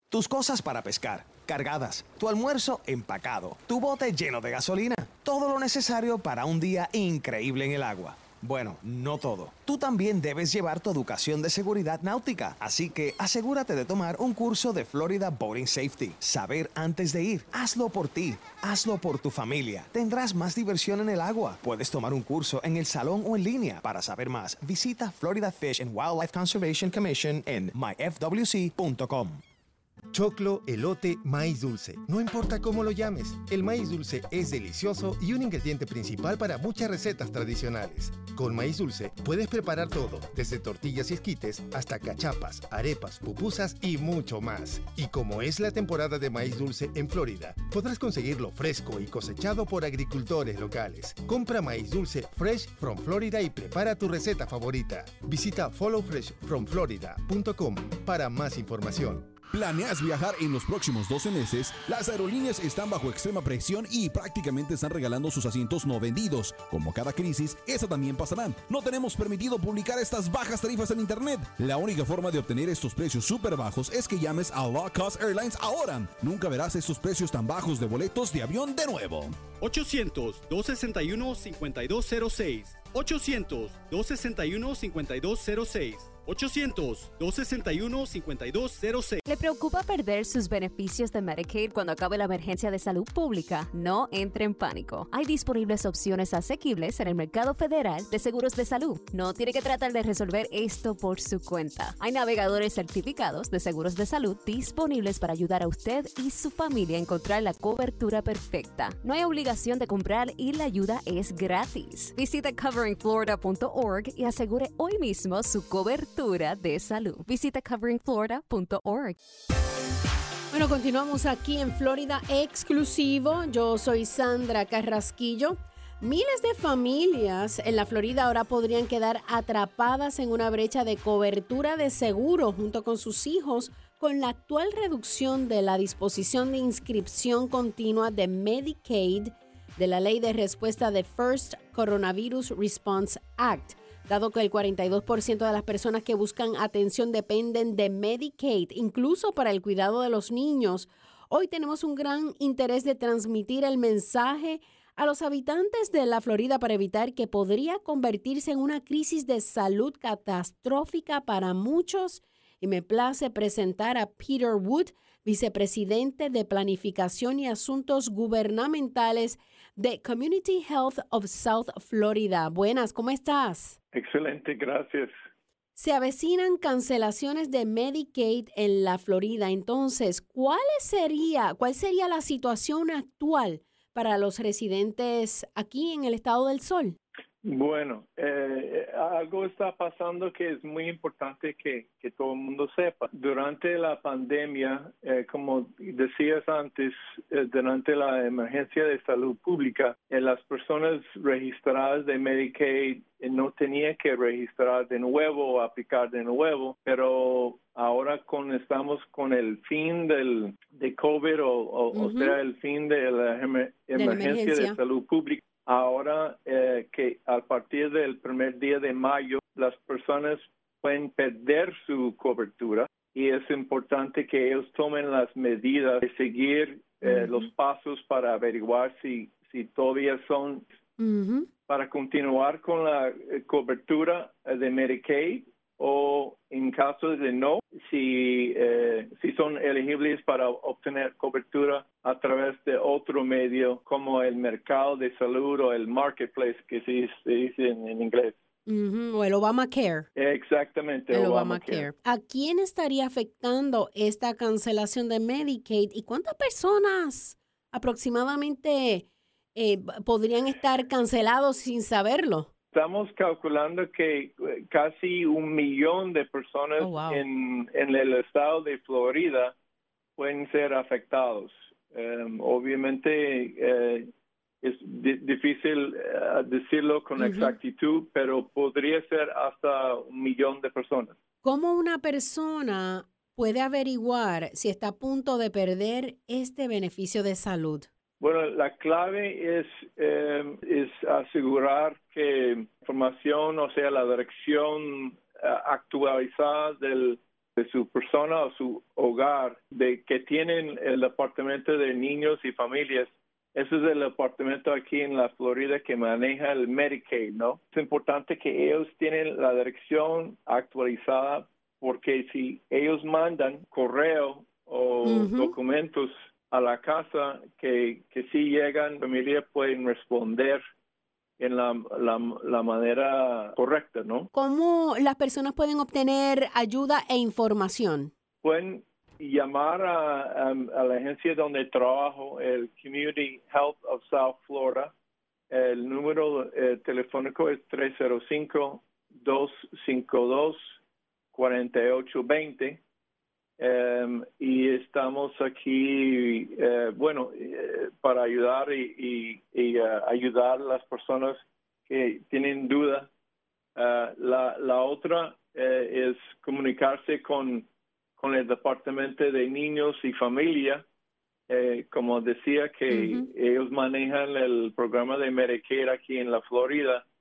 Tus cosas para pescar, cargadas, tu almuerzo empacado, tu bote lleno de gasolina, todo lo necesario para un día increíble en el agua. Bueno, no todo. Tú también debes llevar tu educación de seguridad náutica, así que asegúrate de tomar un curso de Florida Boating Safety. Saber antes de ir, hazlo por ti, hazlo por tu familia. Tendrás más diversión en el agua. Puedes tomar un curso en el salón o en línea. Para saber más, visita Florida Fish and Wildlife Conservation Commission en myfwc.com. Choclo, elote, maíz dulce. No importa cómo lo llames, el maíz dulce es delicioso y un ingrediente principal para muchas recetas tradicionales. Con maíz dulce puedes preparar todo, desde tortillas y esquites hasta cachapas, arepas, pupusas y mucho más. Y como es la temporada de maíz dulce en Florida, podrás conseguirlo fresco y cosechado por agricultores locales. Compra maíz dulce Fresh from Florida y prepara tu receta favorita. Visita followfreshfromflorida.com para más información. ¿Planeas viajar en los próximos 12 meses? Las aerolíneas están bajo extrema presión y prácticamente están regalando sus asientos no vendidos. Como cada crisis, esa también pasará. No tenemos permitido publicar estas bajas tarifas en Internet. La única forma de obtener estos precios súper bajos es que llames a Low Cost Airlines ahora. Nunca verás estos precios tan bajos de boletos de avión de nuevo. 800-261-5206. 800-261-5206. 800-261-5206. ¿Le preocupa perder sus beneficios de Medicaid cuando acabe la emergencia de salud pública? No entre en pánico. Hay disponibles opciones asequibles en el mercado federal de seguros de salud. No tiene que tratar de resolver esto por su cuenta. Hay navegadores certificados de seguros de salud disponibles para ayudar a usted y su familia a encontrar la cobertura perfecta. No hay obligación de comprar y la ayuda es gratis. Visita coveringflorida.org y asegure hoy mismo su cobertura de salud. Visita coveringflorida.org. Bueno, continuamos aquí en Florida exclusivo. Yo soy Sandra Carrasquillo. Miles de familias en la Florida ahora podrían quedar atrapadas en una brecha de cobertura de seguro junto con sus hijos con la actual reducción de la disposición de inscripción continua de Medicaid de la ley de respuesta de First Coronavirus Response Act dado que el 42% de las personas que buscan atención dependen de Medicaid, incluso para el cuidado de los niños. Hoy tenemos un gran interés de transmitir el mensaje a los habitantes de la Florida para evitar que podría convertirse en una crisis de salud catastrófica para muchos. Y me place presentar a Peter Wood, vicepresidente de Planificación y Asuntos Gubernamentales de Community Health of South Florida. Buenas, ¿cómo estás? Excelente, gracias. Se avecinan cancelaciones de Medicaid en la Florida. Entonces, ¿cuál sería, cuál sería la situación actual para los residentes aquí en el estado del Sol? Bueno, eh, algo está pasando que es muy importante que, todo el mundo sepa. Durante la pandemia, eh, como decías antes, eh, durante la emergencia de salud pública, las personas registradas de Medicaid no tenían que registrar de nuevo o aplicar de nuevo, pero ahora con estamos con el fin del de COVID o, sea el fin de la, emergencia de salud pública ahora eh, que a partir del primer día de mayo las personas pueden perder su cobertura y es importante que ellos tomen las medidas de seguir eh, los pasos para averiguar si, si todavía son para continuar con la eh, cobertura de Medicaid o en caso de no, si, eh, si son elegibles para obtener cobertura a través de otro medio como el mercado de salud o el marketplace que se, dice en, inglés. o el Obamacare. Exactamente. El Obamacare. ¿A quién estaría afectando esta cancelación de Medicaid y cuántas personas aproximadamente eh, podrían estar cancelados sin saberlo? Estamos calculando que eh, casi un millón de personas oh, en, el estado de Florida pueden ser afectados. Em, obviamente eh, es difícil eh, decirlo con exactitud, pero podría ser hasta un millón de personas. ¿Cómo una persona puede averiguar si está a punto de perder este beneficio de salud? Bueno, la clave es, eh, es asegurar que información, o sea, la dirección eh, actualizada del, de su persona o su hogar, de que tienen el departamento de niños y familias. Ese es el departamento aquí en la Florida que maneja el Medicaid, ¿no? Es importante que ellos tienen la dirección actualizada porque si ellos mandan correo o documentos a la casa que, que si llegan, familias pueden responder en la, la, manera correcta, ¿no? ¿Cómo las personas pueden obtener ayuda e información? Pueden llamar a, la agencia donde trabajo, el Community Health of South Florida. El número eh, telefónico es 305-252-4820 Em, y estamos aquí, eh, bueno, eh, para ayudar y, y, eh, ayudar a las personas que tienen duda. la, la otra es comunicarse con, con el Departamento de Niños y Familia. como decía, que ellos manejan el programa de Medicare aquí en la Florida